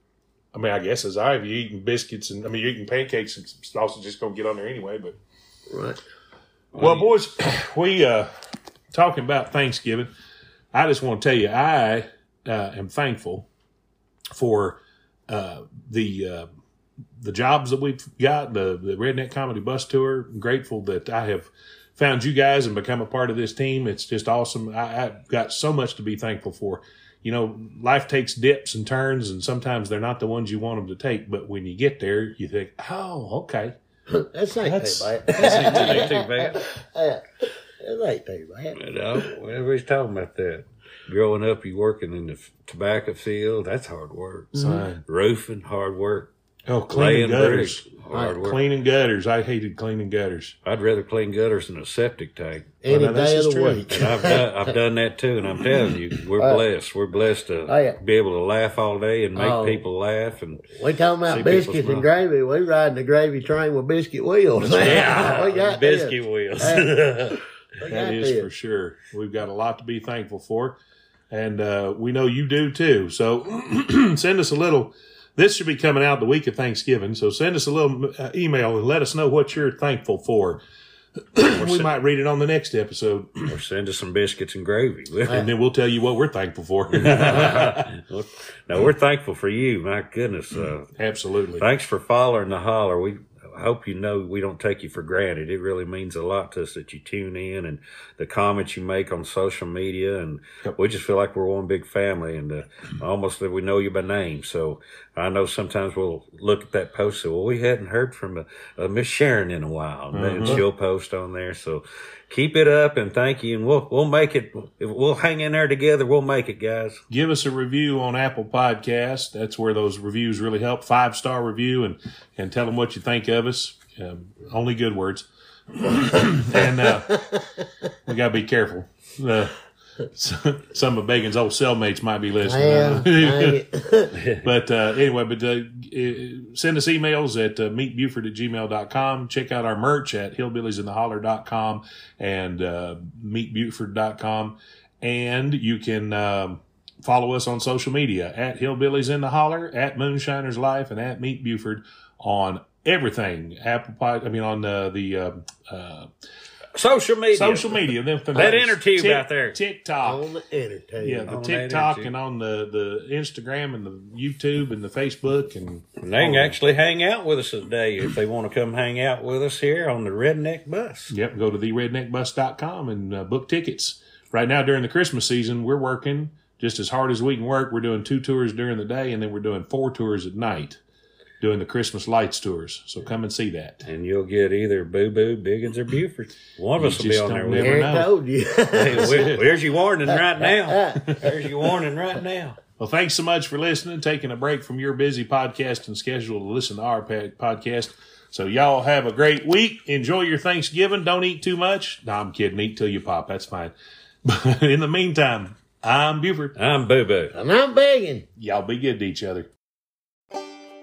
I mean, I guess as I have you eating biscuits and I mean you're eating pancakes and some sausage is gonna get on there anyway. But Right. well, boys, we uh talking about Thanksgiving. I just want to tell you, I uh, am thankful for uh, the uh, the jobs that we've got, the, the Redneck Comedy Bus Tour. I'm grateful that I have found you guys and become a part of this team. It's just awesome. I, I've got so much to be thankful for. You know, life takes dips and turns, and sometimes they're not the ones you want them to take. But when you get there, you think, "Oh, okay, That's ain't That's- too bad. This ain't too bad. Yeah. That ain't too bad. You know, everybody's talking about that. Growing up, you working in the f- tobacco field. That's hard work. Son. Roofing, hard work. oh, Laying cleaning Mm-hmm. gutters, bricks, hard work. cleaning Uh, gutters." I hated cleaning gutters. I'd rather clean gutters than a septic tank. Any now this day of is the true. week. And I've done, I've done that too, and I'm telling you, we're blessed. We're blessed to Uh, Oh, yeah. be able to laugh all day and make Oh. people laugh. And We talking See about people's biscuits mouth. and gravy. We riding the gravy train with biscuit wheels. we got biscuit this. wheels. We got That is this. for sure. We've got a lot to be thankful for, and uh, we know you do too. So send us a little. This should be coming out the week of Thanksgiving. So send us a little uh, email and let us know what you're thankful for. we might read it on the next episode, or send us some biscuits and gravy. and then we'll tell you what we're thankful for. now we're thankful for you. My goodness, uh, Absolutely. thanks for following the holler. We hope you know we don't take you for granted. It really means a lot to us that you tune in and the comments you make on social media, and we just feel like we're one big family, and uh, almost that we know you by name. So I know sometimes we'll look at that post and say, "Well, we hadn't heard from a, a Miss Sharon in a while," and then she'll post on there. So keep it up, and thank you, and we'll we'll make it. We'll hang in there together. We'll make it, guys. give us a review on Apple Podcast. That's where those reviews really help. Five star review and and tell them what you think of us. Um, only good words. and uh, we gotta be careful. Uh, some some of Bacon's old cellmates might be Man, listening. dang it. but uh, anyway, but uh, uh, send us emails at uh, meetbuford at gmail.com. Check out our merch at hillbilliesintheholler.com and uh, meetbuford.com. And you can um, follow us on social media at Hillbillies in the Holler, at Moonshiners Life, and at Meet Buford on everything. Apple Pie, I mean, on uh, the uh, uh, Social media. social media. them things. That inner tube Tik- out there. Oh. TikTok. on the entertainment. Yeah, the On TikTok that, and on the, the Instagram and the YouTube and the Facebook and And They Oh. can actually hang out with us today if they want to come hang out with us here on the Redneck Bus. yep, go to theredneckbus.com and uh, book tickets. Right now during the Christmas season, we're working just as hard as we can work. We're doing two tours during the day and then we're doing four tours at night, doing the Christmas lights tours. So come and see that. And you'll get either Boo Boo, Biggins, or Buford. One of us will be just on there don't with never you. Aaron know. told you. Hey, we- There's your warning right now. There's your warning right now. Well, thanks so much for listening, taking a break from your busy podcast and schedule to listen to our pa- podcast. So y'all have a great week. Enjoy your Thanksgiving. Don't eat too much. No, I'm kidding. Eat till you pop. That's fine. But in the meantime, I'm Buford. I'm Boo Boo. and I'm begging. Y'all be good to each other.